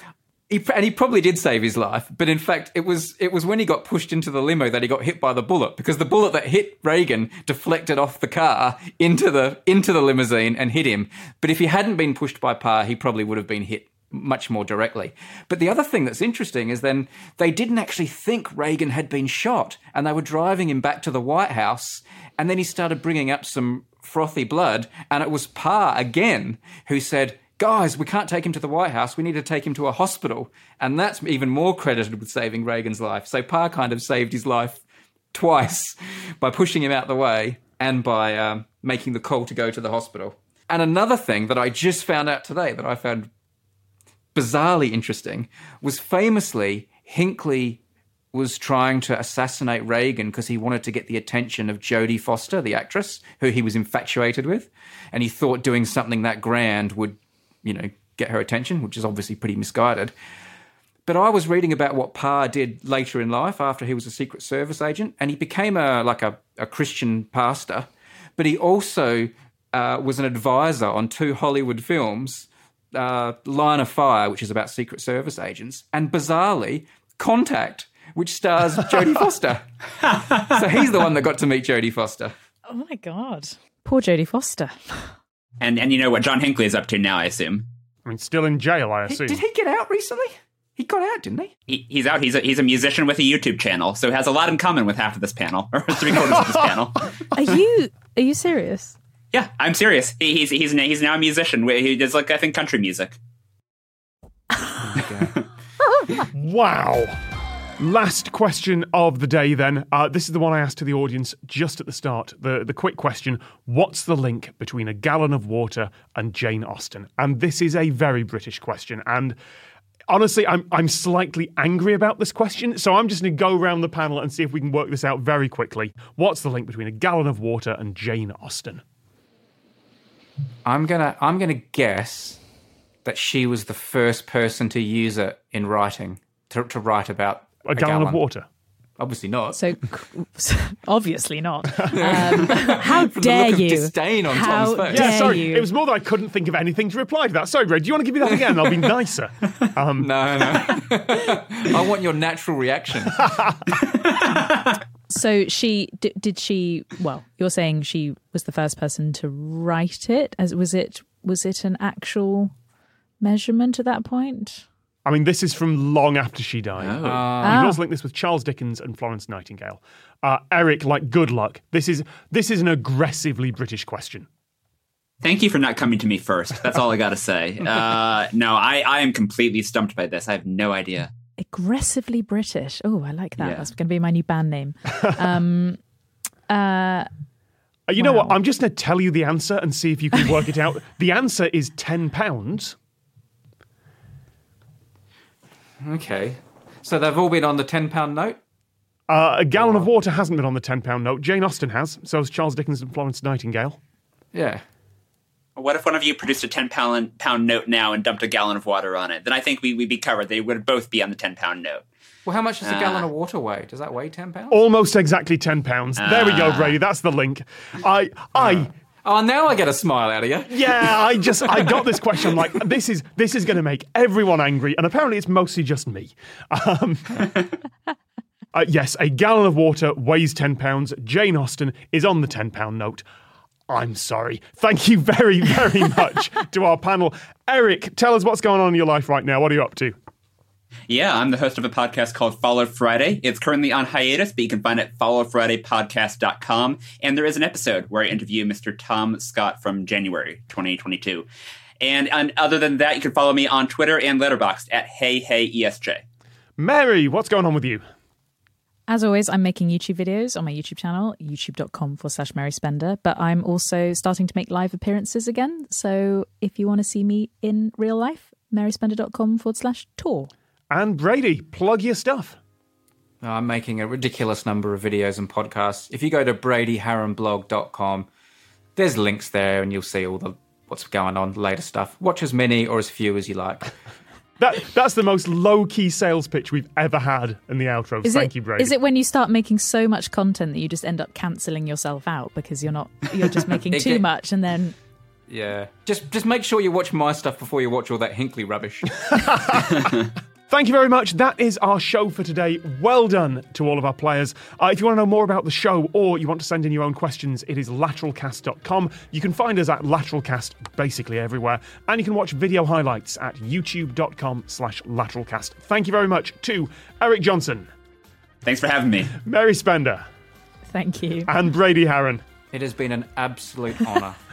he, and he probably did save his life, but in fact, it was it was when he got pushed into the limo that he got hit by the bullet because the bullet that hit Reagan deflected off the car into the into the limousine and hit him. But if he hadn't been pushed by Parr, he probably would have been hit much more directly. But the other thing that's interesting is then they didn't actually think Reagan had been shot, and they were driving him back to the White House, and then he started bringing up some frothy blood, and it was Parr again who said. Guys, we can't take him to the White House. We need to take him to a hospital. And that's even more credited with saving Reagan's life. So Parr kind of saved his life twice by pushing him out the way and by um, making the call to go to the hospital. And another thing that I just found out today that I found bizarrely interesting was famously Hinckley was trying to assassinate Reagan because he wanted to get the attention of Jodie Foster, the actress who he was infatuated with, and he thought doing something that grand would, you know, get her attention, which is obviously pretty misguided. But I was reading about what Parr did later in life after he was a Secret Service agent, and he became a like a, a Christian pastor. But he also uh, was an advisor on two Hollywood films, uh, Line of Fire, which is about Secret Service agents, and bizarrely, Contact, which stars Jodie Foster. so he's the one that got to meet Jodie Foster. Oh my god. Poor Jodie Foster. And and you know what John Hinckley is up to now, I assume. I mean, still in jail, I assume. Did he get out recently? He got out, didn't he? He, he's out. He's a, he's a musician with a YouTube channel, so he has a lot in common with half of this panel, or three quarters of this panel. Are you are you serious? Yeah, I'm serious. He, he's he's now- he's now a musician. He does like I think country music. Wow. Last question of the day, then. Uh, this is the one I asked to the audience just at the start. The, the quick question What's the link between a gallon of water and Jane Austen? And this is a very British question. And honestly, I'm, I'm slightly angry about this question. So I'm just going to go around the panel and see if we can work this out very quickly. What's the link between a gallon of water and Jane Austen? I'm gonna I'm gonna guess that she was the first person to use it in writing to, to write about A, gallon, of water. Obviously not. So c- obviously not. Um, how dare look of you? disdain on how Tom's face. Yeah, dare sorry. you? It was more that I couldn't think of anything to reply to that. Sorry, Red, do you want to give me that again? I'll be nicer. no, no. I want your natural reaction. So she d- did she? Well, you're saying she was the first person to write it. As was it? Was it an actual measurement at that point? I mean, this is from long after she died. You Ah. can also link this with Charles Dickens and Florence Nightingale. Uh, Eric, like, good luck. This is this is an aggressively British question. Thank you for not coming to me first. That's all I gotta say. Uh, no, I, I am completely stumped by this. I have no idea. Aggressively British. Oh, I like that. Yeah. That's going to be my new band name. Uh, you know what? I'm just going to tell you the answer and see if you can work it out. The answer is ten pounds. okay. So they've all been on the ten pound note. Uh, a gallon of water hasn't been on the ten pound note. Jane Austen has. So has Charles Dickens and Florence Nightingale. Yeah. What if one of you produced a ten pound pound note now and dumped a gallon of water on it? Then I think we would be covered. They would both be on the ten pound note. Well, how much does a gallon of water weigh? Does that weigh ten pounds? Almost exactly ten pounds. there we go, Brady. That's the link. I I. Oh, now I get a smile out of you. Yeah, I just I got this question. I'm like, this is this is going to make everyone angry, and apparently it's mostly just me. Um, uh, yes, a gallon of water weighs ten pounds. Jane Austen is on the ten pound note. I'm sorry. Thank you very very much to our panel. Eric, tell us what's going on in your life right now. What are you up to? Yeah, I'm the host of a podcast called Follow Friday. It's currently on hiatus, but you can find it at followfridaypodcast.com. And there is an episode where I interview Mr. Tom Scott from January 2022. And, and other than that, you can follow me on E Twitter and Letterboxd at Hey Hey ESJ. Mary, what's going on with you? As always, I'm making YouTube videos on my YouTube channel, youtube.com forward slash Mary Spender, but I'm also starting to make live appearances again. So if you want to see me in real life, maryspender.com forward slash tour. And Brady, plug your stuff. No, I'm making a ridiculous number of videos and podcasts. If you go to bradyharrenblog.com, there's links there and you'll see all the what's going on, later stuff. Watch as many or as few as you like. That that's the most low key sales pitch we've ever had in the outro. Is Thank it, you, Brady. Is it when you start making so much content that you just end up cancelling yourself out because you're not you're just making It too get- much and then Yeah. Just just make sure you watch my stuff before you watch all that Hinkley rubbish. Thank you very much. That is our show for today. Well done to all of our players. Uh, if you want to know more about the show or you want to send in your own questions, it is lateralcast.com. You can find us at lateralcast basically everywhere. And you can watch video highlights at youtube.com slash lateralcast. Thank you very much to Eric Johnson, Thanks for having me. Mary Spender, thank you. and Brady Harron. it has been an absolute honour.